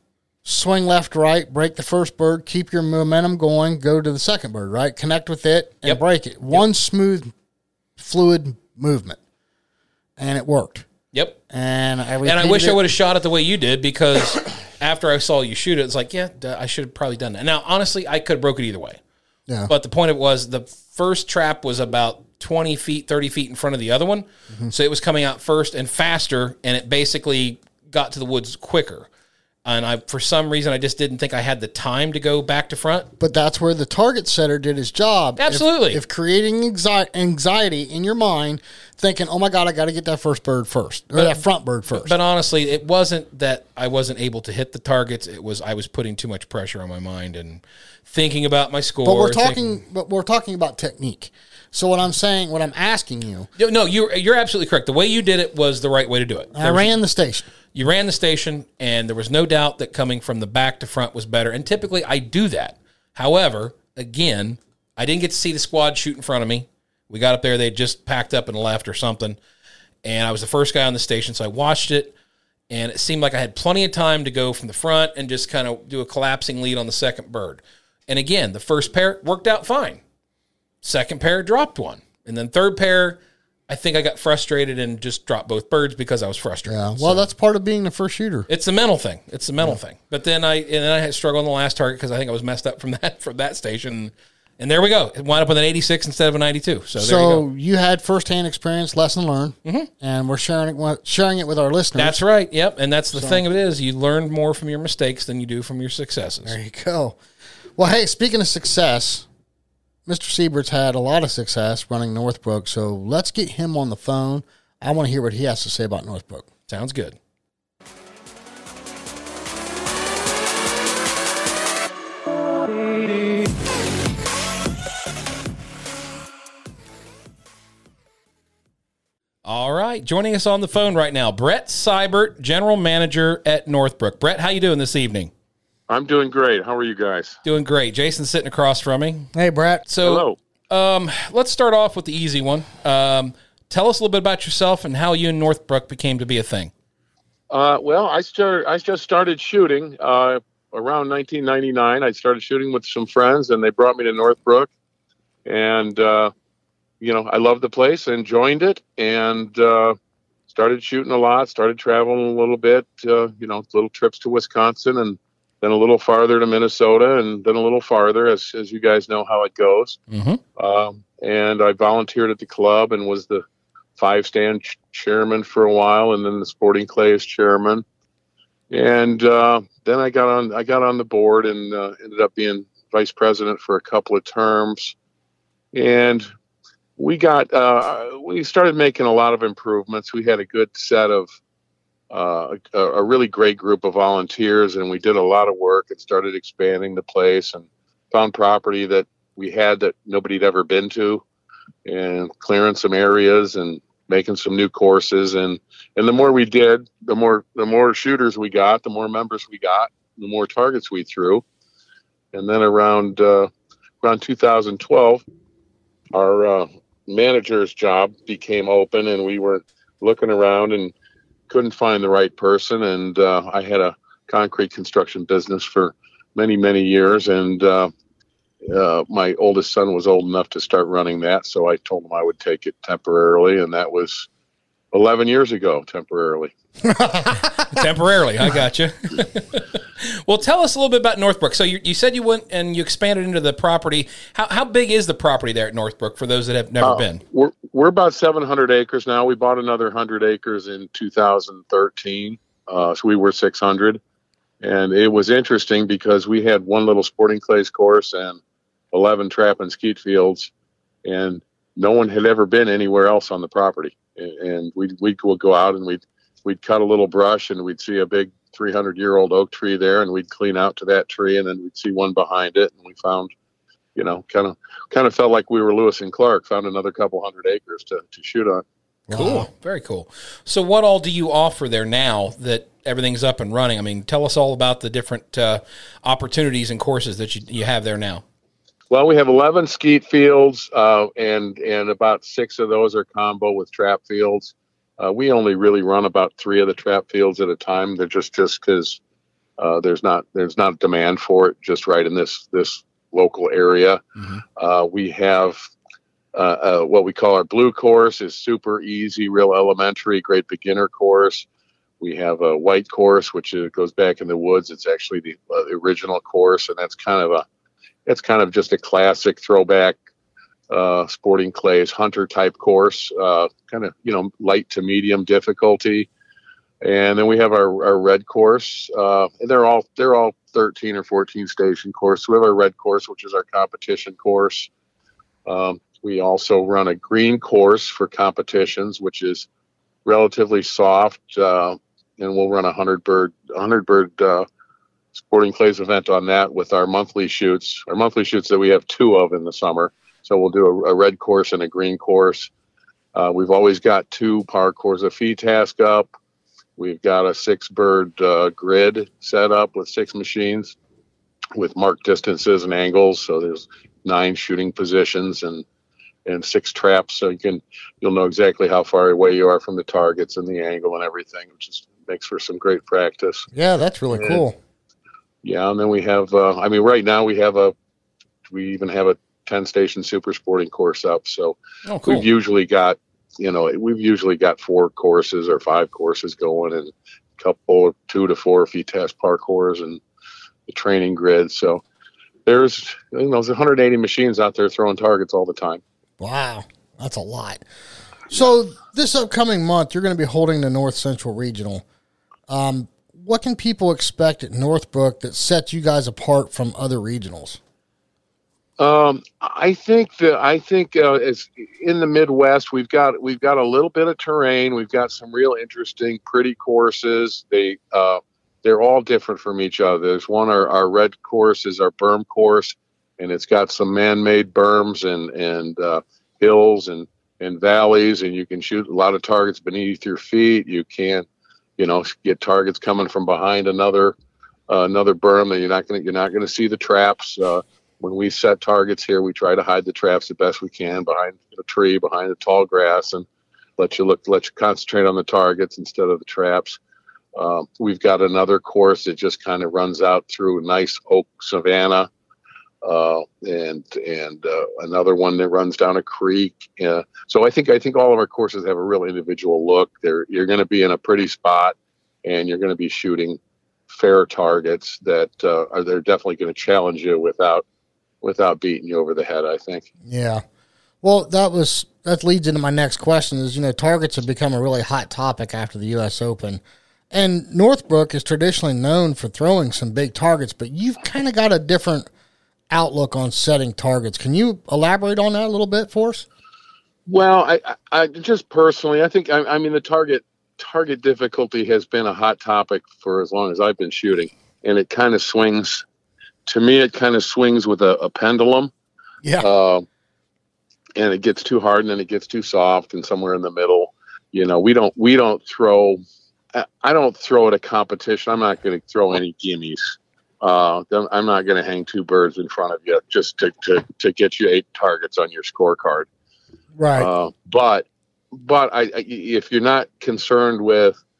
swing left right, break the first bird, keep your momentum going, go to the second bird, right? Connect with it and Yep. break it. One smooth, fluid movement. And it worked. Yep. And I And I wish I would have shot it the way you did because after I saw you shoot it, it's like, yeah, duh, I should have probably done that. Now, honestly, I could have broke it either way. Yeah. But the point of it was the first trap was about 20 feet, 30 feet in front of the other one. Mm-hmm. So it was coming out first and faster, and it basically got to the woods quicker. And I, for some reason, I just didn't think I had the time to go back to front. But that's where the target setter did his job. Absolutely. If, creating anxi- anxiety in your mind, thinking, "Oh my God, I got to get that first bird first, or that front bird first. But honestly, it wasn't that I wasn't able to hit the targets. It was I was putting too much pressure on my mind and thinking about my score. But we're thinking- talking, but we're talking about technique. So what I'm saying, what I'm asking you, No, no, you're you're absolutely correct. The way you did it was the right way to do it. I There was- ran the station. you ran the station, and there was no doubt that coming from the back to front was better. And typically, I do that. However, again, I didn't get to see the squad shoot in front of me. We got up there; they just packed up and left or something. And I was the first guy on the station, so I watched it, and it seemed like I had plenty of time to go from the front and just kind of do a collapsing lead on the second bird. And again, the first pair worked out fine. Second pair dropped one, and then third pair. I think I got frustrated and just dropped both birds because I was frustrated. Yeah. Well, that's part of being the first shooter. It's a mental thing. It's a mental thing. But then I and then I had struggled on the last target because I think I was messed up from that from that station. And there we go. It wound up with an 86 instead of a 92. So there you So go. you, had firsthand experience, lesson learned, mm-hmm. and we're sharing it, sharing it with our listeners. That's right. Yep. And that's the thing of it is you learn more from your mistakes than you do from your successes. There you go. Well, hey, speaking of success, Mr. Seibert's had a lot of success running Northbrook, so let's get him on the phone. I want to hear what he has to say about Northbrook. Sounds good. All right, joining us on the phone right now, Brett Seibert, General Manager at Northbrook. Brett, how you doing this evening? I'm doing great. How are you guys? Doing great. Jason's sitting across from me. Hey, Brett. So, Hello. um, let's start off with the easy one. Um, tell us a little bit about yourself and how you and Northbrook became to be a thing. Uh, well, I started. I just started shooting uh, around 1999. I started shooting with some friends, and they brought me to Northbrook, and uh, you know, I loved the place and joined it, and uh, started shooting a lot. Started traveling a little bit. Uh, you know, little trips to Wisconsin, and then a little farther to Minnesota, and then a little farther, as as you guys know how it goes. Mm-hmm. um, and I volunteered at the club and was the five stand ch- chairman for a while, and then the Sporting Clays chairman. And uh, then I got on I got on the board and uh, ended up being vice president for a couple of terms. And we got uh, we started making a lot of improvements. We had a good set of uh, a, a really great group of volunteers, and we did a lot of work and started expanding the place and found property that we had that nobody'd ever been to and clearing some areas and making some new courses. And and the more we did the more the more shooters we got the more members we got the more targets we threw. And then around uh, around 2012 our uh, manager's job became open and we were looking around and couldn't find the right person and uh, i had a concrete construction business for many many years and uh, uh, my oldest son was old enough to start running that, so I told him I would take it temporarily, and that was 11 years ago, temporarily. Temporarily, I got you. well, tell us a little bit about Northbrook. So you, you said you went and you expanded into the property. How, how big is the property there at Northbrook for those that have never Uh, been? We're we're about 700 acres now. We bought another 100 acres in 2013, uh, so we were 600, and it was interesting because we had one little sporting clays course and 11 trap and skeet fields, and no one had ever been anywhere else on the property. And, and we'd we'd go go out and we'd we'd cut a little brush and we'd see a big 300 year old oak tree there, and we'd clean out to that tree, and then we'd see one behind it, and we found you know, kind of kind of felt like we were Lewis and Clark. Found another couple hundred acres to to shoot on. Cool, very cool. So, what all do you offer there now that everything's up and running? I mean, tell us all about the different uh, opportunities and courses that you, you have there now. Well, we have 11 skeet fields, uh, and and about six of those are combo with trap fields. Uh, we only really run about three of the trap fields at a time. They're just just because uh, there's not there's not demand for it just right in this this local area. Uh, we have uh, uh, what we call our blue course is super easy, real elementary, great beginner course. We have a white course, which goes back in the woods. It's actually the, uh, the original course, and that's kind of a, it's kind of just a classic throwback uh, sporting clays hunter type course, uh, kind of you know light to medium difficulty. And then we have our, our red course. Uh, and they're all they're all 13 or 14 station course. So We have our red course, which is our competition course. Um, we also run a green course for competitions, which is relatively soft, uh, and we'll run a hundred bird, hundred bird uh, sporting clays event on that with our monthly shoots. Our monthly shoots that we have two of in the summer. So we'll do a, a red course and a green course. Uh, we've always got two parcours of FITASC up. We've got a six bird uh, grid set up with six machines with marked distances and angles. So there's nine shooting positions and and six traps, so you can you'll know exactly how far away you are from the targets and the angle and everything, which is makes for some great practice. Yeah, that's really Yeah. cool. Yeah, and then we have uh, I mean right now we have a we even have a 10 station super sporting course up. So Oh, cool. we've usually got you know we've usually got four courses or five courses going and a couple of two to four FITASC parcours and the training grid. So there's you know there's 180 machines out there throwing targets all the time. Wow, that's a lot. So this upcoming month, you're going to be holding the North Central Regional. Um, what can people expect at Northbrook that sets you guys apart from other regionals? Um, I think that I think uh, in the Midwest. We've got we've got a little bit of terrain. We've got some real interesting, pretty courses. They uh, they're all different from each other. There's one our, our red course is our berm course, and it's got some man-made berms and and uh, hills and and valleys, and you can shoot a lot of targets beneath your feet. You can, you know, get targets coming from behind another uh, another berm that you're not going to you're not going to see the traps. Uh, when we set targets here, we try to hide the traps the best we can behind a tree, behind the tall grass, and let you look, let you concentrate on the targets instead of the traps. Um, we've got another course that just kind of runs out through nice oak savanna, uh, and and uh, another one that runs down a creek. Uh, so I think I think all of our courses have a real individual look. They're, you're going to be in a pretty spot, and you're going to be shooting fair targets that uh, are they're definitely going to challenge you without without beating you over the head. I think. Yeah. Well, that was that leads into my next question. Is you know targets have become a really hot topic after the U.S. Open, and Northbrook is traditionally known for throwing some big targets, but you've kind of got a different outlook on setting targets. Can you elaborate on that a little bit for us? Well, I, I, just personally, I think, I, I mean, the target target difficulty has been a hot topic for as long as I've been shooting, and it kind of swings. To me, it kind of swings with a, a pendulum, Yeah. uh, and it gets too hard, and then it gets too soft, and somewhere in the middle. You know, we don't we don't throw. I don't throw at a competition. I'm not going to throw any gimmies. Uh, I'm not going to hang two birds in front of you just to, to, to get you eight targets on your scorecard. right. Uh, but but I, I, if you're not concerned with,